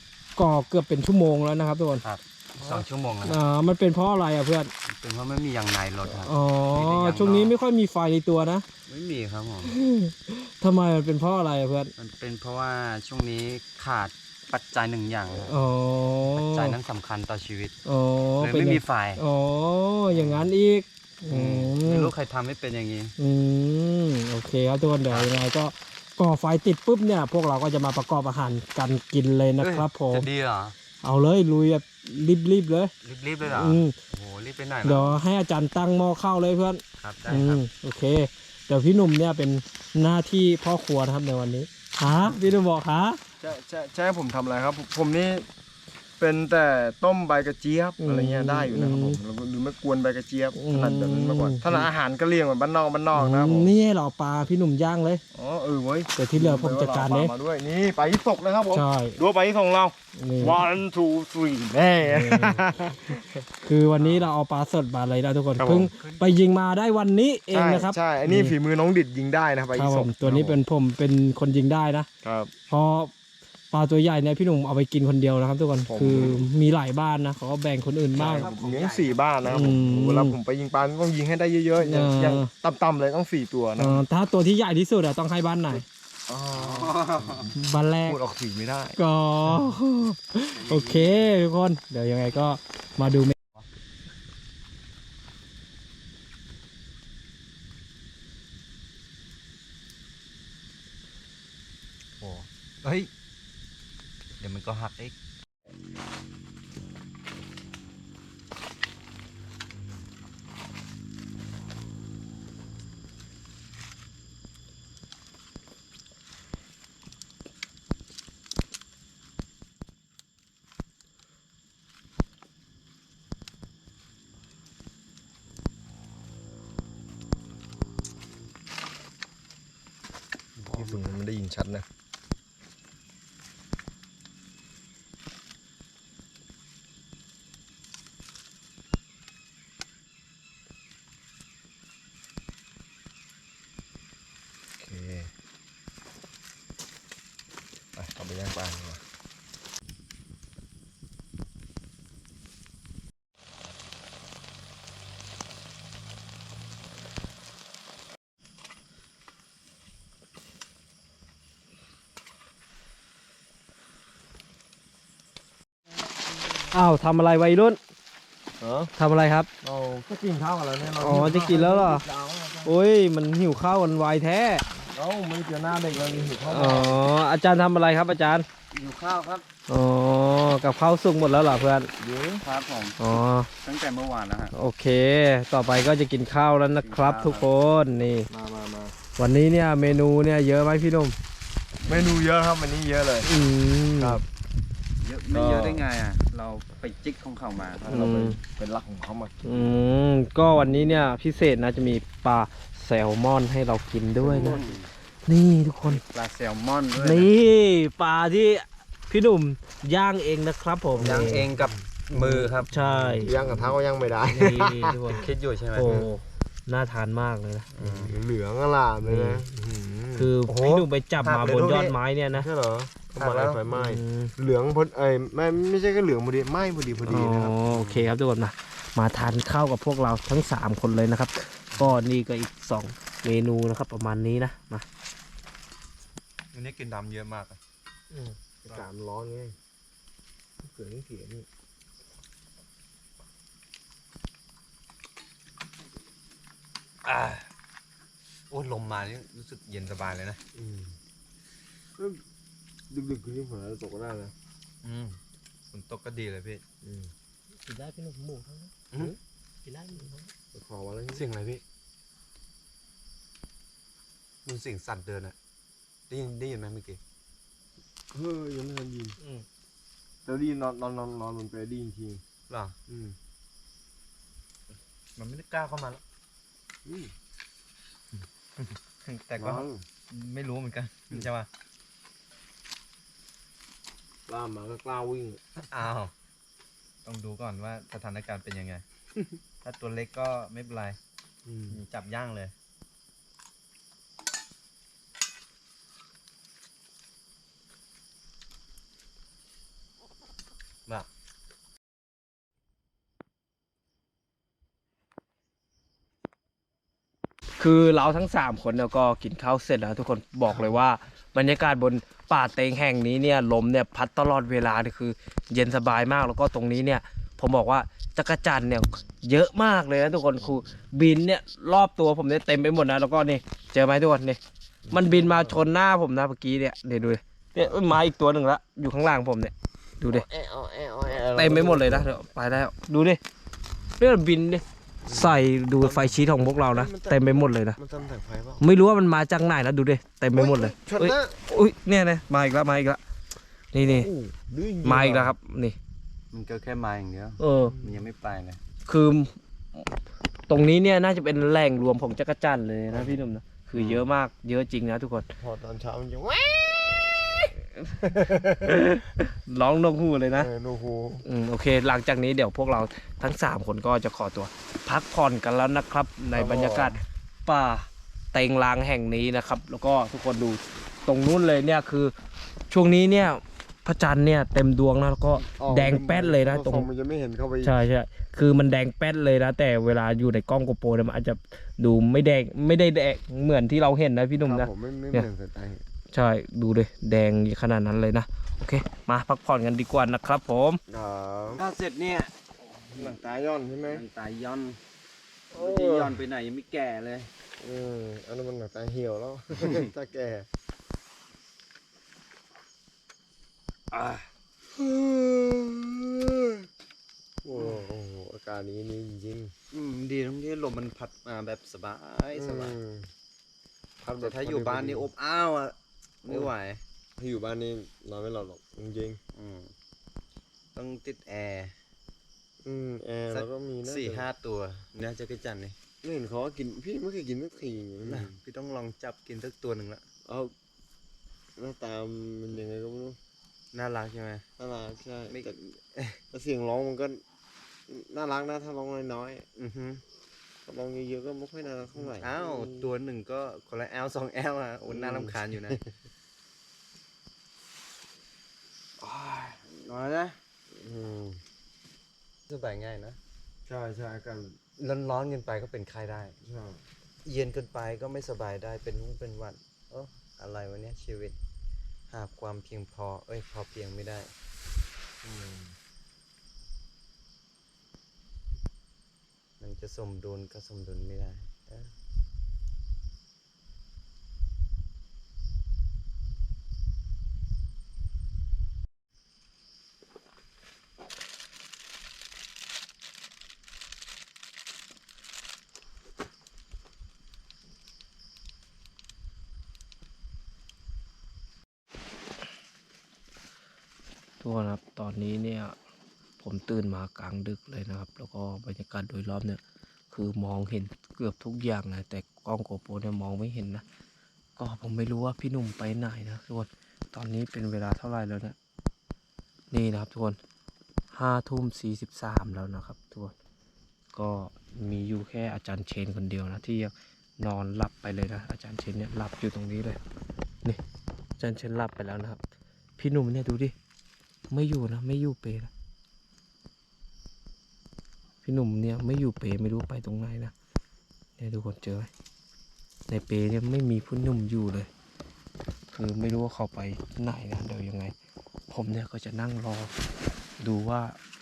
ก่อเกือบเป็นชั่วโมงแล้วนะครับทุกคนครับสองชั่วโมงแล้วอ่ามันเป็นเพราะอะไรอะเพื่อนเป็นเพราะไม่มียางในรถครับ อ๋อมีแต่ยางช่วงนี้นอกไม่ค่อยมีไฟในตัวนะไม่มีครับผมทำไมมันเป็นเพราะอะไรอะเพื่อนมันเป็นเพราะว่าช่วงนี้ขาด ปัจจัยหนึ่งอย่างครับอ๋อปัจจัยนั้นสำคัญต่อชีวิตอ๋อเลยเป็นไม่มีอย่างไฟอ๋ออย่างนั้นอีกอืมไม่รู้ใครทำให้เป็นอย่างนี้ อืมโอเคครับทุกคนเดี๋ยวยังไงก็ก่อไฟติดปุ๊บเนี่ย พวกเราก็จะมาประกอบอาหารกันกินเลยนะครับผมจะดีเหรอเอาเลยลุยแบบรีบๆเลยรีบๆเลยเหรออืมโอ้โหรีบไปไหนเดี๋ยวล่ะให้อาจารย์ตั้งหม้อข้าวเลยเพื่อนครับได้อืครัมบโอเค เดี๋ยวพี่หนุ่มเนี่ยเป็นหน้าที่พ่อครัวนะครับในวันนี้ฮะพี่หนุ่มบอกฮะ จะจะจะให้ผมทำอะไรครับผมผมนี่เป็นแต่ต้มใบกระเจี๊ยบอืมอะไรเงี้ยได้อยู่นะครับผมอืมหรือไม่กวนใบกระเจี๊ยบอืม ถนัดแบบนั้นมาก่อนถนัดอาหารกะเหรี่ยงแบบบ้านนอกบ้านนอกนะครับผมนี่เหราปลาพี่หนุ่มย่างเลย อ๋อเออเว้ยเดี๋ยวที่เหลือผมจัดการเองปลมาด้วยนี่ไปที่ตกนะครับผมใช่ดูไปที่ตกเรา นี่ one two three แน่ คือวันนี้เราเอาปลาสดมาเลยนะทุกคนครับผม เพิ่งไปยิงมาได้วันนี้เองใช่นะครับใช่อันนี้ฝีมือน้องดิดยิงได้นะไปครับที่ผตมกตัวนี้เป็นผมเป็นคนยิงได้นะ ครับเพราะ ปลาตัวใหญ่เนี่ยพี่หนุ่มเอาไปกินคนเดียวนะครับทุกคนผม คือมีหลายบ้านนะเขาก็แบ่งคนอื่นบ้าง ผมเลี้ยงสี่บ้านนะครับผมอืมเวลาผมไปยิงปลาต้องยิงให้ได้เยอะๆอย่างเอออ ย่างต่ำๆเลยต้องสี่ตัวนะเอ่อถ้าตัวที่ใหญ่ที่สุดอะต้องให้บ้านไหนอ๋อบ้านแรก พูดออกสีไม่ได้ ก็ โอเคทุกคน เดี๋ยวยังไงก็มาดูเมโอ้เฮ้ยเดี๋ยวมันก็หักอีกที่ฝุ่นมันได้ยินชัดนะ โอเค ไปเอาไปย่างปลาดีกว่า อ้าวทำอะไรวัยรุ่นเออทำอะไรครับ เราก็กินข้าวกันแล้วเนี่ยเราอ๋อจะกินแล้วเหรอเาโอ้ยมันหิวข้าวกันไวแท้เราไม่เจอหน้าเด็กเราหิวข้าวอ๋ออาจารย์ทำอะไรครับอาจารย์อยู่ข้าวครับอ๋อกับข้าวสุกหมดแล้วเหรอเพื่อนเยอะครับผมอ๋อตั้งแต่เมื่อวานแล้วฮะโอเค ต่อไปก็จะกินข้าวแล้วนะครับกินข้าวทุกคนนี่มามามาวันนี้เนี่ยเมนูเนี่ยเยอะไหมพี่หนุ่มเมนูเยอะครับวันนี้เยอะเลยอืมครับ เยอะไม่เยอะได้ไงอะ เราไปจิกของเขามาครับเราเป็นอืม เป็นหลักของเขามากินอืมก็วันนี้เนี่ยพิเศษนะจะมีปลาแซลมอนให้เรากินด้วยนะ นี่ทุกคน ปลาแซลมอนด้วยะนี่ปลาที่พี่หนุ่มย่างเองนะครับผมย่างเองกับมือครับ ใช่ย่างกับเท้าก็ย่างไม่ได้ นี่ทุกคนคิดอยู่ใช่ไหมโอ้ น่าทานมากเลยนะเหลืองอลามเลยนะคือโอ้โหพี่หนุ่มไปจับหัมากเลยบนลูกยอดนี่ไม้เนี่ยนะใช่เหรอหักแล้วไฟไหม้อืมเหลืองพอเอ้ยไม่ไม่ใช่แค่เหลืองพอดีไหม้พอดีพอดีนะครับอ๋อโอเคครับทุกคนมามาทานข้าวกับพวกเราทั้ง 3 คนเลยนะครับก็นี่ก็อีก 2 เมนูนะครับ ประมาณนี้นะมาวันนี้กินดำเยอะมากอากาศมันร้อนไงเกิดเสียนี่ อ่าโอ้ยลมมานี่รู้สึกเย็นสบายเลยนะอืมก็ดึกๆคืนนี้ฝนอาจจะตกก็ได้นะอืมฝนตกก็ดีเลยพี่ อืมกินได้พี่หนุ่มหมูทั้งนั้นอืม กินได้หมูทั้งนั้นแต่ขอมาแล้วเสียงอะไรพี่มันเสียงสัตว์เดินอะได้ยินได้ยินไหมเมื่อกี้เฮ้ยยังไม่ทันยินอืมแต่ได้ยินนอนนอนนอนนอนบนเปรย์ได้ยินทีหรออืมมันไม่ได้กล้าเข้ามาแล้วอืม แต่ก็นอนไม่รู้เหมือนกันใช่ป่ะกล้ามาก็กล้าวิ่งอ้าวต้องดูก่อนว่าสถานการณ์เป็นยังไง ถ้าตัวเล็กก็ไม่เป็นไรอืมจับย่างเลย คือเราทั้ง 3 คนเนี่ยก็กินข้าวเสร็จแล้วทุกคนบอกเลยว่าบรรยากาศบนป่าเตงแห่งนี้เนี่ยลมเนี่ยพัดตลอดเวลาเนี่ยคือ เย็นสบายมากแล้วก็ตรงนี้เนี่ย ผมบอกว่าจักรจันทร์เนี่ยเยอะมากเลยนะทุกคนคือบินเนี่ยรอบตัวผมเนี่ยเต็มไปหมดนะแล้วก็นี่เจอไหมทุกคนนี่มันบินมาชนหน้าผมนะเมื่อกี้เนี่ยเดี๋ยวดูดิเนี่ยเอ้ยมาอีกตัวหนึ่งละอยู่ข้างล่างผมเนี่ยดูดิเต็มไปหมดเลยนะเดี๋ยวไปแล้วดูดิเนี่ยบินดิ ใส่ดูไฟชีตของพวกเรานะเต็มไปหมดเลยนะมันทำแต่ไฟเปล่าไม่รู้ว่ามันมาจากไหนนะดูดิเต็มไปหมดเลยชนเอ้ยหน้าอุ้ยเนี่ยนะมาอีกแล้วมาอีกแล้วนี่นี่โอ้ดื้อจริงมาอีกแล้วครับ นี่ มันก็แค่มาอย่างเดียว เออ มันยังไม่ไปเลยคือตรงนี้เนี่ยน่าจะเป็นแหล่งรวมของจักรจันทร์เลยนะพี่หนุ่มนะคือเยอะมากเยอะจริงนะทุกคน พอตอนเช้ามันจะแว๊ ร้องนกฮูกเลยนะเออโอ้โหอืมโอเค หลังจากนี้เดี๋ยวพวกเราทั้ง 3 คนก็จะขอตัว พักผ่อนกันแล้วนะครับ ในบรรยากาศป่าเต็งลางแห่งนี้นะครับ แล้วก็ทุกคนดูตรงนู้นเลยเนี่ยคือ ช่วงนี้เนี่ยพระจันทร์เนี่ยเต็มดวงนะแล้วก็ออกแดงแป๊ดเลยนะตรงฟอมันจะไม่เห็นเข้าไปใช่ใช่คือมันแดงแป๊ดเลยนะ แต่เวลาอยู่ในกล้องโกโปรเนี่ยมันอาจจะดูไม่แดงไม่ได้แดงเหมือนที่เราเห็นนะพี่หนุ่มครันะ บผมไม่ไม่เนี่ยเหมือนสายตาเห็น ใช่ดูเลยแดงขนาดนั้นเลยนะ โอเค มาพักผ่อนกันดีกว่านะครับผมครับถ้าเสร็จเนี่ยหนังตาย่อนใช่ไหมมันตายย้อนโอ้มันจะย้อนไปไหนยังไม่แก่เลยเอออันนั้นมันหนังตาเหี่ยวแล้วตาแก่โอ้โหอากาศนี้นี่จริงอืมดีตรงที่ลมมันพัดมาแบบสบายๆสบายอืมพัดแต่ถ้าอยู่บ้านนี่อบอ้าวอะ ไม่ไหว ถ้าอยู่บ้านนี่นอนไม่หลับหรอกจริงอืม ต้องติดแอร์ ๆอืมแอร์แล้วก็มีน่สี่จะห้าตัวเนี่ยจักรจันทร์นี่ไม่เห็นเขาว่ากินพี่ไม่เคยกินสักทีอย่างนี้นะพี่ต้องลองจับกินสักตัวหนึ่งละเอาหน้าตามันยังไงก็ไม่รู้น่ารักใช่ไหม น่ารักใช่ไม่ แต่แต่เสียงร้องมันก็น่ารักนะถ้าร้องน้อยอือฮึๆถ้าร้องเยอะๆก็ไม่ค่อยน่ารักเท่าไหร่อ้าวตัวหนึ่งก็คนละแอลสองแอลอะโอ้น่ารำคาญอยู่นะ นอนนะอืมสบายง่ายนะ ใช่ใช่อาการร้อนๆเกินไปก็เป็นไข้ได้ ใช่เย็นเกินไปก็ไม่สบายได้เป็นวุ่นเป็นหวันเอออะไรวะเนี่ยชีวิต หาความเพียงพอ เอ้ย พอเพียงไม่ได้ อืมจะสมดุลก็สมดุลไม่ได้เออ ทุกคนครับตอนนี้เนี่ยผมตื่นมากลางดึกเลยนะครับ แล้วก็บรรยากาศโดยรอบเนี่ย คือมองเห็นเกือบทุกอย่างนะแต่กล้องโกโปรเนี่ยมองไม่เห็นนะก็ผมไม่รู้ว่าพี่หนุ่มไปไหนนะทุกคนตอนนี้เป็นเวลาเท่าไหร่แล้วเนี่ยนี่นะครับทุกคนห้าทุ่มสี่สิบสามแล้วนะครับทุกคนก็มีอยู่แค่อาจารย์เชนคนเดียวนะที่ยังนอนหลับไปเลยนะอาจารย์เชนเนี่ยหลับอยู่ตรงนี้เลยนี่อาจารย์เชนหลับไปแล้วนะครับ พี่หนุ่มเนี่ยดูดิ ไม่อยู่นะ ไม่อยู่เปรนะพี่หนุ่มเนี่ยไม่อยู่เปรไม่รู้ไปตรงไหนนะเนี่ยทุกคนเจอไหมในเปรเนี่ยไม่มีผู้หนุ่มอยู่เลย คือไม่รู้ว่าเขาไปไหนนะเดี๋ยวยังไง ผมเนี่ยก็จะนั่งรอ ดูว่า